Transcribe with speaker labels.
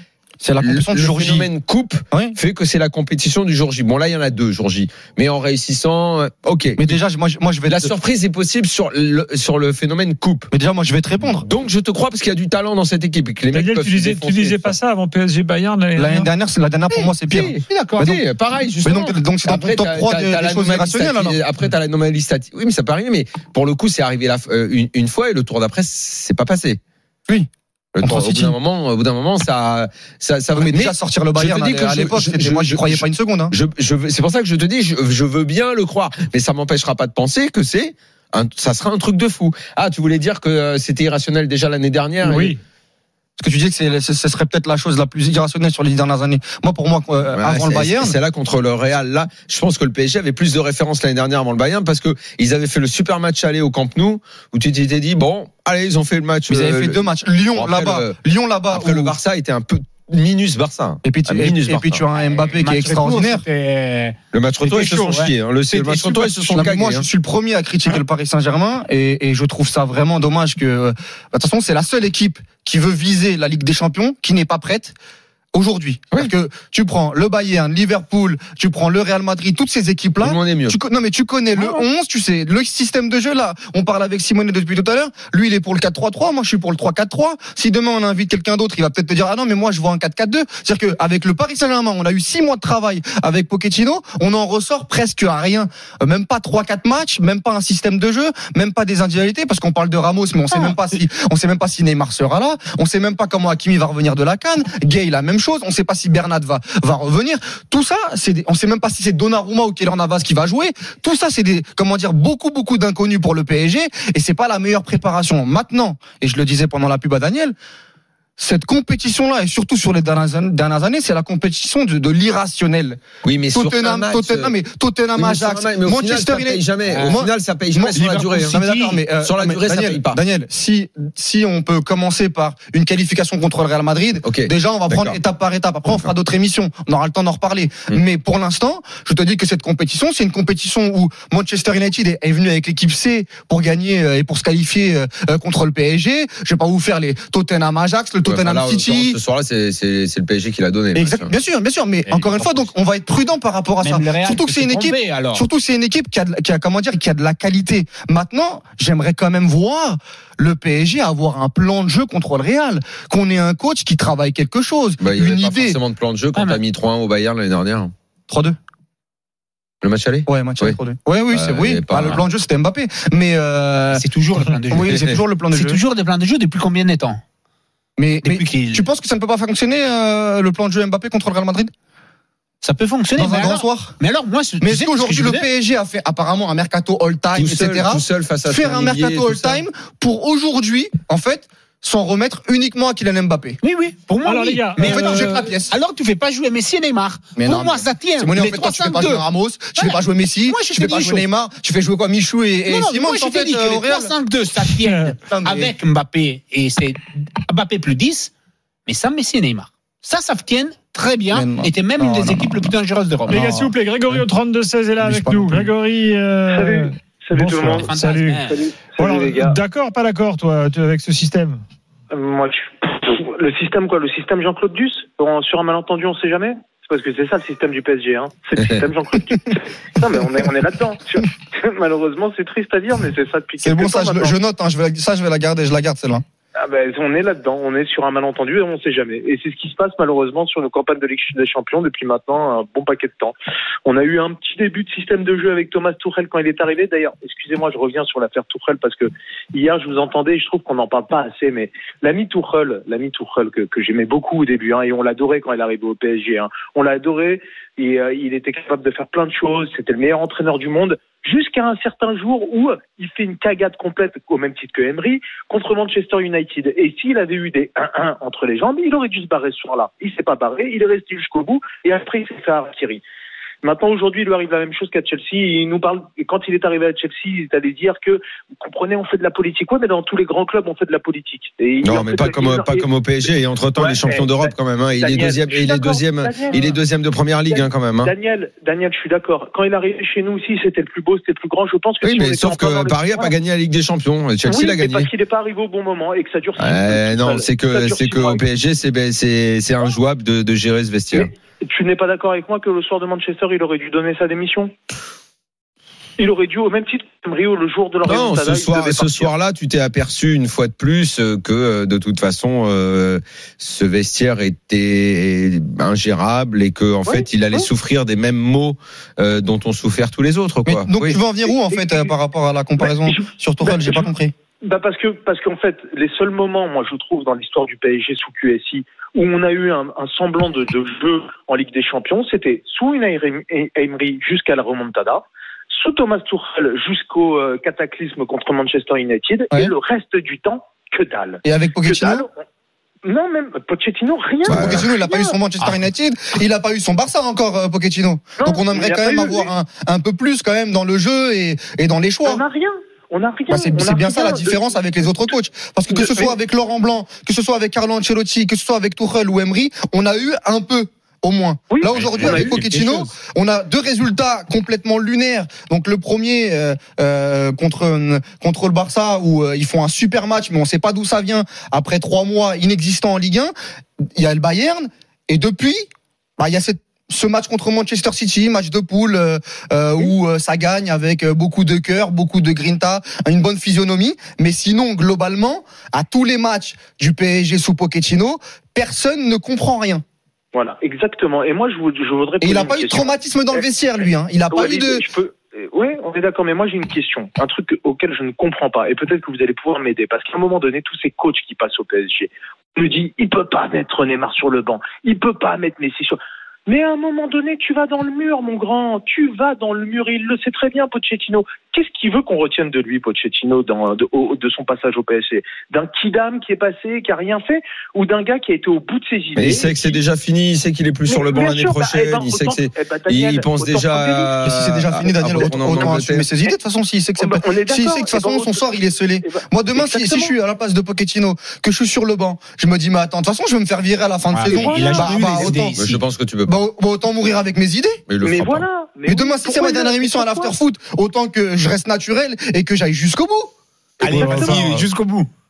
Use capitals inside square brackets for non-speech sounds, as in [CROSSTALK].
Speaker 1: C'est la
Speaker 2: le,
Speaker 1: compétition du
Speaker 2: le
Speaker 1: jour J.
Speaker 2: phénomène coupe
Speaker 1: Oui.
Speaker 2: fait que c'est la compétition du jour J. Bon, là, il y en a deux jour J. Mais en réussissant, euh, ok.
Speaker 1: Mais déjà, je- moi, je- moi, je vais.
Speaker 2: la
Speaker 1: te-
Speaker 2: surprise est possible sur le, sur le phénomène coupe.
Speaker 1: Mais déjà, moi, je vais te répondre.
Speaker 2: Donc, je te crois parce qu'il y a du talent dans cette équipe. et que les mecs
Speaker 3: Daniel,
Speaker 2: peuvent
Speaker 3: tu disais, tu
Speaker 2: défoncer.
Speaker 3: disais pas ça avant PSG Bayern l'année
Speaker 1: L'année
Speaker 3: dernière.
Speaker 1: dernière, c'est la dernière pour moi, c'est pire.
Speaker 2: Si, si, d'accord.
Speaker 1: Mais donc-
Speaker 2: Si, pareil,
Speaker 1: Mais
Speaker 2: justement.
Speaker 1: donc, donc c'est dans ton
Speaker 2: Après,
Speaker 1: top
Speaker 2: t'as-
Speaker 1: 3
Speaker 2: t'as-
Speaker 1: de-
Speaker 2: t'as
Speaker 1: des choses
Speaker 2: l'anomalie
Speaker 1: irrationnelles, alors.
Speaker 2: stati- Après, t'as l'anomalie statique. Oui, mais ça peut arriver, mais pour le coup, c'est arrivé la- euh, une, une fois et le tour d'après, c'est pas passé.
Speaker 1: Oui.
Speaker 2: Le
Speaker 1: Contre
Speaker 2: tour- au bout
Speaker 1: City.
Speaker 2: d'un moment, au bout d'un moment, ça, ça, ça va.
Speaker 1: Mais déjà, sortir le Bayern hein,
Speaker 2: te dis que
Speaker 1: à
Speaker 2: je-
Speaker 1: l'époque,
Speaker 2: je-
Speaker 1: c'était-
Speaker 2: je-
Speaker 1: moi, je
Speaker 2: je-
Speaker 1: croyais
Speaker 2: je-
Speaker 1: pas une seconde. hein.
Speaker 2: Je, je veux- c'est pour ça que je te dis, je, je veux bien le croire, mais ça m'empêchera pas de penser que c'est. un- ça sera un truc de fou. Ah, tu voulais dire que euh, c'était irrationnel déjà l'année dernière. et-
Speaker 3: Oui.
Speaker 1: Parce que tu disais que c'est- ce ce serait peut-être la chose la plus irrationnelle sur les dix dernières années. Moi, pour moi, euh,
Speaker 2: Ouais,
Speaker 1: avant
Speaker 2: c'est-
Speaker 1: le Bayern,
Speaker 2: C'est là contre le Real. Là, je pense que le PSG avait plus de références l'année dernière avant le Bayern parce que ils avaient fait le super match aller au Camp Nou où tu t'étais dit bon, allez, ils ont fait le match.
Speaker 1: ils
Speaker 2: euh,
Speaker 1: avaient fait
Speaker 2: le-
Speaker 1: deux matchs. Lyon,
Speaker 2: après
Speaker 1: là-bas.
Speaker 2: le-
Speaker 1: Lyon, là-bas.
Speaker 2: Après
Speaker 1: où-
Speaker 2: le Barça était un peu minus Barça.
Speaker 1: Et puis, tu,
Speaker 2: Ah,
Speaker 1: et,
Speaker 2: minus
Speaker 1: et puis
Speaker 2: Barça.
Speaker 1: tu as un Mbappé qui est extraordinaire.
Speaker 2: Le match retour, ils se
Speaker 4: C'était
Speaker 2: sont
Speaker 4: chaud,
Speaker 2: chiés. hein. Le,
Speaker 1: C'était
Speaker 2: le match retour, ils se sont
Speaker 1: Non, mais
Speaker 2: cagués.
Speaker 1: Moi,
Speaker 2: hein.
Speaker 1: je suis le premier à critiquer le Paris Saint-Germain et, et je trouve ça vraiment dommage que. euh, bah, De toute façon, c'est la seule équipe qui veut viser la Ligue des Champions qui n'est pas prête. Aujourd'hui,
Speaker 2: Ah
Speaker 1: parce que tu prends le Bayern, Liverpool, tu prends le Real Madrid, toutes ces
Speaker 2: Tout le Ah
Speaker 1: équipes-là,
Speaker 2: monde est mieux.
Speaker 1: Tu co- non mais tu connais le 11, tu sais le système de jeu là. On parle avec Simone depuis tout à l'heure. Lui il est pour le 4-3-3, moi je suis pour le 3-4-3. Si demain on invite quelqu'un d'autre, il va peut-être te dire ah non mais moi je vois un 4-4-2. C'est-à-dire que avec le Paris Saint-Germain, on a eu six mois de travail avec Pochettino, on en ressort presque à rien. Euh, Même pas 3-4 matchs, même pas un système de jeu, même pas des individualités parce qu'on parle de Ramos mais on sait même pas si on sait même pas si Neymar sera là, on sait même pas comment Hakimi va revenir de la canne, Gay la même chose, on sait pas si Bernat va va revenir. Tout ça, c'est des- on sait même pas si c'est Donnarumma ou Keylor Navas qui va jouer. Tout ça, c'est des comment dire beaucoup beaucoup d'inconnus pour le PSG et c'est pas la meilleure préparation. Maintenant, et je le disais pendant la pub à Daniel, cette compétition-là et surtout sur les dernières, an- dernières années, c'est la compétition de, de l'irrationnel.
Speaker 2: Oui, mais sur un
Speaker 1: Tottenham,
Speaker 2: match, euh,
Speaker 1: Tottenham, mais Tottenham,
Speaker 2: Oui, mais sur
Speaker 1: Ajax,
Speaker 2: un match, mais au final,
Speaker 1: Manchester,
Speaker 2: ça
Speaker 1: il est
Speaker 2: paye jamais. Au
Speaker 1: Moi-
Speaker 2: final, ça paye jamais sur la
Speaker 1: Liverpool
Speaker 2: durée. hein.
Speaker 1: Non, mais d'accord, mais, euh,
Speaker 2: Sur la
Speaker 1: non, mais
Speaker 2: durée, ça
Speaker 1: Daniel,
Speaker 2: paye pas.
Speaker 1: Daniel, si, si on peut commencer par une qualification contre le Real Madrid,
Speaker 2: Ok.
Speaker 1: déjà on va prendre
Speaker 2: D'accord. Hmm.
Speaker 1: étape par étape. Après on fera d'autres émissions, on aura le temps d'en reparler. Mais pour l'instant, je te dis que cette compétition, c'est une compétition où Manchester United est- est venu avec l'équipe C pour gagner euh, et pour se qualifier euh, euh, contre le PSG. Je vais pas vous faire les Tottenham Ajax, le
Speaker 2: Ouais,
Speaker 1: Tottenham
Speaker 2: enfin, là, en
Speaker 1: City.
Speaker 2: l'occurrence, Ce soir-là, c'est- c'est c'est le PSG qui l'a donné. bien
Speaker 1: Exact-
Speaker 2: sûr.
Speaker 1: bien sûr, bien sûr, mais
Speaker 4: Et
Speaker 1: encore une
Speaker 4: encore
Speaker 1: fois,
Speaker 4: plus.
Speaker 1: donc on va être prudent par rapport à Ah, ça.
Speaker 4: Même le Real hein.
Speaker 1: Surtout que
Speaker 4: peut
Speaker 1: c'est
Speaker 4: se
Speaker 1: une équipe,
Speaker 4: tromper, alors.
Speaker 1: surtout c'est une équipe qui a, de- qui a comment dire, qui a de la qualité. Maintenant, j'aimerais quand même voir le PSG avoir un plan de jeu contre le Real, qu'on ait un coach qui travaille quelque chose,
Speaker 2: Bah, il n'y
Speaker 1: une
Speaker 2: avait pas
Speaker 1: idée.
Speaker 2: forcément de plan de jeu quand
Speaker 4: Ah, mais-
Speaker 2: t'as mis 3-1 au Bayern l'année dernière.
Speaker 1: 3-2.
Speaker 2: Le match aller
Speaker 1: Ouais, match
Speaker 2: Oui.
Speaker 1: oui. 3-2. Ouais, oui,
Speaker 2: Euh,
Speaker 1: c'est
Speaker 2: il y
Speaker 1: oui.
Speaker 2: avait pas-
Speaker 1: Ah, le plan de jeu c'était Mbappé, mais euh,
Speaker 4: C'est toujours le plan de jeu.
Speaker 1: oui, c'est toujours le plan de
Speaker 4: C'est
Speaker 1: jeu.
Speaker 4: toujours des plans de jeu depuis combien de temps
Speaker 1: Mais, mais
Speaker 4: Depuis qu'il-
Speaker 1: tu penses que ça ne peut pas fonctionner euh, le plan de jeu Mbappé contre le Real Madrid
Speaker 4: Ça peut fonctionner.
Speaker 1: dans
Speaker 4: mais
Speaker 1: un grand
Speaker 4: alors-
Speaker 1: soir
Speaker 4: Mais alors, moi, je-
Speaker 1: Mais
Speaker 4: tu sais ce
Speaker 1: est-ce
Speaker 4: que
Speaker 1: qu'aujourd'hui
Speaker 4: je
Speaker 1: le
Speaker 4: veux dire
Speaker 1: PSG a fait apparemment un mercato all-time,
Speaker 2: tout seul,
Speaker 1: etc.
Speaker 2: tout seul face à
Speaker 1: faire un
Speaker 2: Saint-Dizier,
Speaker 1: mercato
Speaker 2: tout ça.
Speaker 1: all-time pour aujourd'hui, en fait, s'en remettre uniquement à Kylian Mbappé.
Speaker 4: Oui, oui, pour moi,
Speaker 3: Alors,
Speaker 4: oui.
Speaker 3: les gars, euh,
Speaker 1: en fait, on jette la pièce.
Speaker 4: Alors, tu fais pas jouer Messi et Neymar.
Speaker 1: Mais
Speaker 4: pour
Speaker 1: non,
Speaker 4: moi,
Speaker 1: mais-
Speaker 4: ça tient.
Speaker 1: C'est mon en
Speaker 4: Les
Speaker 1: fait, toi, tu fais pas
Speaker 4: 3-5-2.
Speaker 1: jouer Ramos, tu fais
Speaker 4: Voilà.
Speaker 1: pas jouer Messi,
Speaker 4: Moi, je
Speaker 1: tu
Speaker 4: t'ai
Speaker 1: fais pas
Speaker 4: dit,
Speaker 1: jouer
Speaker 4: je-
Speaker 1: Neymar, tu fais jouer quoi Michou et,
Speaker 4: Non,
Speaker 1: et
Speaker 4: non, mais
Speaker 1: Simon
Speaker 4: moi, je
Speaker 1: en
Speaker 4: t'ai
Speaker 1: fait
Speaker 4: dit que
Speaker 1: euh, au
Speaker 4: les
Speaker 1: Real.
Speaker 4: 3-5-2, ça tient
Speaker 1: Non, mais-
Speaker 4: avec Mbappé et c'est Mbappé plus 10, mais sans Messi et Neymar. Ça, ça tient très bien.
Speaker 1: Mais non.
Speaker 4: Et t'es même
Speaker 1: Non,
Speaker 4: une des
Speaker 1: non,
Speaker 4: équipes
Speaker 1: non.
Speaker 4: les plus dangereuses d'Europe.
Speaker 3: Les gars,
Speaker 1: Non.
Speaker 3: s'il vous plaît, Grégory au 32-16 est là
Speaker 1: N'oublie
Speaker 3: avec
Speaker 1: pas non
Speaker 3: nous.
Speaker 1: plus.
Speaker 3: Grégory. euh,
Speaker 5: Salut. Salut
Speaker 3: bonsoir.
Speaker 5: tout le monde.
Speaker 4: Fantasme,
Speaker 3: Salut.
Speaker 4: hein.
Speaker 3: voilà,
Speaker 5: Salut les gars.
Speaker 3: D'accord, pas d'accord, toi, tu- avec ce système
Speaker 5: Euh, Moi, je- Le système quoi Le système Jean-Claude Duss On- Sur un malentendu, on sait jamais C'est parce que c'est ça le système du PSG. Hein. C'est le système Jean-Claude Duss. Non, mais on est, on est là-dedans. [LAUGHS] tu vois. Malheureusement, c'est triste à dire, mais c'est ça depuis
Speaker 1: C'est
Speaker 5: quelques
Speaker 1: bon, ça,
Speaker 5: temps
Speaker 1: je,
Speaker 5: maintenant.
Speaker 1: je note, hein, je vais la, ça, je vais la garder, je la garde celle-là.
Speaker 5: Ah ben, on est là-dedans. On est sur un malentendu et on sait jamais. Et c'est ce qui se passe malheureusement sur nos campagnes de Ligue des Champions depuis maintenant un bon paquet de temps. On a eu un petit début de système de jeu avec Thomas Tuchel quand il est arrivé. D'ailleurs, excusez-moi, je reviens sur l'affaire Tuchel parce que hier je vous entendais et je trouve qu'on n'en parle pas assez. Mais l'ami Tuchel, l'ami Tuchel que, que j'aimais beaucoup au début hein, et on l'adorait quand il arrivait au PSG. hein. On l'a adoré et euh, il était capable de faire plein de choses. C'était le meilleur entraîneur du monde jusqu'à un certain jour où il fait une cagade complète au même titre que Emery contre Manchester United. Et s'il avait eu des 1-1 entre les jambes, il aurait dû se barrer ce soir-là. Il s'est pas barré, il est resté jusqu'au bout et après il s'est fait harakiri. Maintenant, aujourd'hui, il lui arrive la même chose qu'à Chelsea. Il nous parle, et quand il est arrivé à Chelsea, il est allé dire que, vous comprenez, on fait de la politique. Ouais, mais dans tous les grands clubs, on fait de la politique. Et il
Speaker 2: Non,
Speaker 5: en
Speaker 2: mais
Speaker 5: fait-
Speaker 2: pas
Speaker 5: il
Speaker 2: comme,
Speaker 5: en-
Speaker 2: pas comme au PSG. Et entre-temps,
Speaker 5: Ouais,
Speaker 2: les champions
Speaker 5: mais-
Speaker 2: d'Europe, quand même. hein. Il, est
Speaker 5: Daniel,
Speaker 2: deuxième,
Speaker 5: je
Speaker 2: il,
Speaker 5: suis
Speaker 2: est
Speaker 5: d'accord,
Speaker 2: deuxième,
Speaker 5: Daniel.
Speaker 2: il est deuxième de première ligue, hein, quand même. hein.
Speaker 5: Daniel, Daniel, je suis d'accord. Quand il est arrivé chez nous aussi, c'était le plus beau, c'était le plus grand. Je pense que
Speaker 2: Oui,
Speaker 5: si on
Speaker 2: mais
Speaker 5: était
Speaker 2: sauf
Speaker 5: encore dans
Speaker 2: que
Speaker 5: le
Speaker 2: Paris n'a pas
Speaker 5: tournoi-
Speaker 2: gagné la Ligue des Champions. Chelsea
Speaker 5: Oui,
Speaker 2: l'a
Speaker 5: mais
Speaker 2: gagné.
Speaker 5: parce qu'il n'est pas arrivé au bon moment et que ça dure. six
Speaker 2: Euh,
Speaker 5: mois.
Speaker 2: non,
Speaker 5: Ça-
Speaker 2: c'est
Speaker 5: ça
Speaker 2: que,
Speaker 5: dure
Speaker 2: c'est
Speaker 5: six
Speaker 2: que
Speaker 5: mois.
Speaker 2: au PSG, c'est, ben, c'est, c'est injouable de, de gérer ce vestiaire.
Speaker 5: Tu n'es pas d'accord avec moi que le soir de Manchester, il aurait dû donner sa démission Il aurait dû, au même titre que Rio, le jour de leur
Speaker 2: Non,
Speaker 5: résultat,
Speaker 2: ce
Speaker 5: il
Speaker 2: soir,
Speaker 5: devait
Speaker 2: ce
Speaker 5: partir.
Speaker 2: soir-là, tu t'es aperçu une fois de plus euh, que euh, de toute façon, euh, ce vestiaire était euh, ingérable et que en
Speaker 5: Oui,
Speaker 2: fait, il allait
Speaker 5: oui.
Speaker 2: souffrir des mêmes maux euh, dont ont souffert tous les autres,
Speaker 1: Mais
Speaker 2: quoi.
Speaker 1: donc
Speaker 2: Oui.
Speaker 1: tu veux en venir où en fait euh, par rapport à la comparaison
Speaker 5: Bah, je-
Speaker 1: sur Tuchel,
Speaker 5: bah,
Speaker 1: j'ai pas
Speaker 5: je-
Speaker 1: compris.
Speaker 5: Bah parce que parce qu'en fait, les seuls moments, moi je trouve, dans l'histoire du PSG sous QSI, où on a eu un, un semblant de, de jeu en Ligue des Champions, c'était sous une Emery jusqu'à la remontada, sous Thomas Tuchel jusqu'au euh, cataclysme contre Manchester United,
Speaker 1: Ouais.
Speaker 5: et le reste du temps, que dalle.
Speaker 1: Et avec
Speaker 5: Que dalle.
Speaker 1: Pochettino,
Speaker 5: Non, même Pochettino, rien.
Speaker 2: Ouais.
Speaker 1: Pochettino, il n'a pas eu son Manchester United, il n'a pas eu son Barça encore, euh, Pochettino.
Speaker 5: Non,
Speaker 1: Donc on
Speaker 5: il
Speaker 1: aimerait
Speaker 5: a
Speaker 1: quand
Speaker 5: pas
Speaker 1: même
Speaker 5: eu-
Speaker 1: avoir un, un peu plus quand même dans le jeu et, et dans les choix.
Speaker 5: On n'a rien. On n'a rien.
Speaker 1: Bah, c'est
Speaker 5: On
Speaker 1: c'est
Speaker 5: n'a
Speaker 1: bien ça la
Speaker 5: rien de-
Speaker 1: différence avec les autres coachs. Parce que que ce
Speaker 5: de-
Speaker 1: soit avec Laurent Blanc, que ce soit avec Carlo Ancelotti, que ce soit avec Tuchel ou Emery, on a eu un peu. Au moins.
Speaker 5: Oui.
Speaker 1: Là aujourd'hui
Speaker 2: On a
Speaker 1: avec
Speaker 2: eu quelque
Speaker 1: Pochettino,
Speaker 2: chose.
Speaker 1: on a deux résultats complètement lunaires. Donc le premier euh, euh, contre euh, contre le Barça où euh, ils font un super match, mais on sait pas d'où ça vient. Après trois mois inexistants en Ligue 1, il y a le Bayern et depuis, bah, il y a cette- ce match contre Manchester City, match de poule euh, euh, où euh, ça gagne avec euh, beaucoup de cœur, beaucoup de grinta, une bonne physionomie. Mais sinon, globalement, à tous les matchs du PSG sous Pochettino, personne ne comprend rien.
Speaker 5: Voilà, exactement. Et moi, je, vous, je voudrais.
Speaker 1: Et il
Speaker 5: poser
Speaker 1: n'a
Speaker 5: une
Speaker 1: pas eu de
Speaker 5: question.
Speaker 1: traumatisme dans le vestiaire, lui. Hein. Il n'a pas eu
Speaker 5: Walid,
Speaker 1: de...
Speaker 5: je peux- euh, Ouais, on est d'accord, mais moi j'ai une question, un truc auquel je ne comprends pas, et peut-être que vous allez pouvoir m'aider, parce qu'à un moment donné, tous ces coachs qui passent au PSG, on nous dit, il peut pas mettre Neymar sur le banc, il peut pas mettre Messi sur. Mais à un moment donné, tu vas dans le mur, mon grand, tu vas dans le mur, il le sait très bien, Pochettino. Qu'est-ce qu'il veut qu'on retienne de lui, Pochettino, dans, de, au- de son passage au PSG D'un Kidam qui est passé, qui a rien fait, ou d'un gars qui a été au bout de ses idées
Speaker 2: Mais il sait que c'est déjà fini, il sait qu'il est plus sur le banc
Speaker 5: Bien
Speaker 2: l'année
Speaker 5: sûr, bah,
Speaker 2: prochaine,
Speaker 5: eh ben,
Speaker 2: il sait que
Speaker 5: autant-
Speaker 2: c'est.
Speaker 5: eh ben,
Speaker 2: Il
Speaker 5: Daniel,
Speaker 2: il pense
Speaker 5: autant
Speaker 2: déjà.
Speaker 1: Mais Ah, si c'est
Speaker 5: Euh,
Speaker 1: déjà fini,
Speaker 5: ah
Speaker 1: Daniel,
Speaker 2: à- à-
Speaker 1: autant,
Speaker 2: en
Speaker 1: autant
Speaker 2: Angleterre.
Speaker 1: assumer ses idées. De toute façon, s'il sait que c'est
Speaker 5: Oh, bah,
Speaker 1: pas...
Speaker 5: on est
Speaker 1: s'il
Speaker 5: d'accord.
Speaker 1: sait que de toute façon,
Speaker 5: Et bah,
Speaker 1: son sort, il est scellé.
Speaker 5: Eh ben,
Speaker 1: Moi, demain, si, si
Speaker 5: exactement.
Speaker 1: je suis à la place de Pochettino, que je suis sur le banc, je me dis, mais attends, de toute façon, je vais me faire virer à la fin de
Speaker 4: Ah,
Speaker 1: saison.
Speaker 4: mais il a
Speaker 1: Bah,
Speaker 4: jamais eu
Speaker 1: bah,
Speaker 4: les idées
Speaker 1: autant,
Speaker 4: ici.
Speaker 2: Mais Je pense que tu peux pas.
Speaker 1: bah, bah, autant mourir avec mes idées.
Speaker 2: Mais il le
Speaker 5: Mais
Speaker 2: fera pas.
Speaker 5: voilà.
Speaker 1: Mais, demain, si c'est ma dernière émission à l'After Foot, autant que je reste naturel et que j'aille jusqu'au bout.
Speaker 4: Allez,
Speaker 3: Exactement.
Speaker 4: vas-y, jusqu'au bout.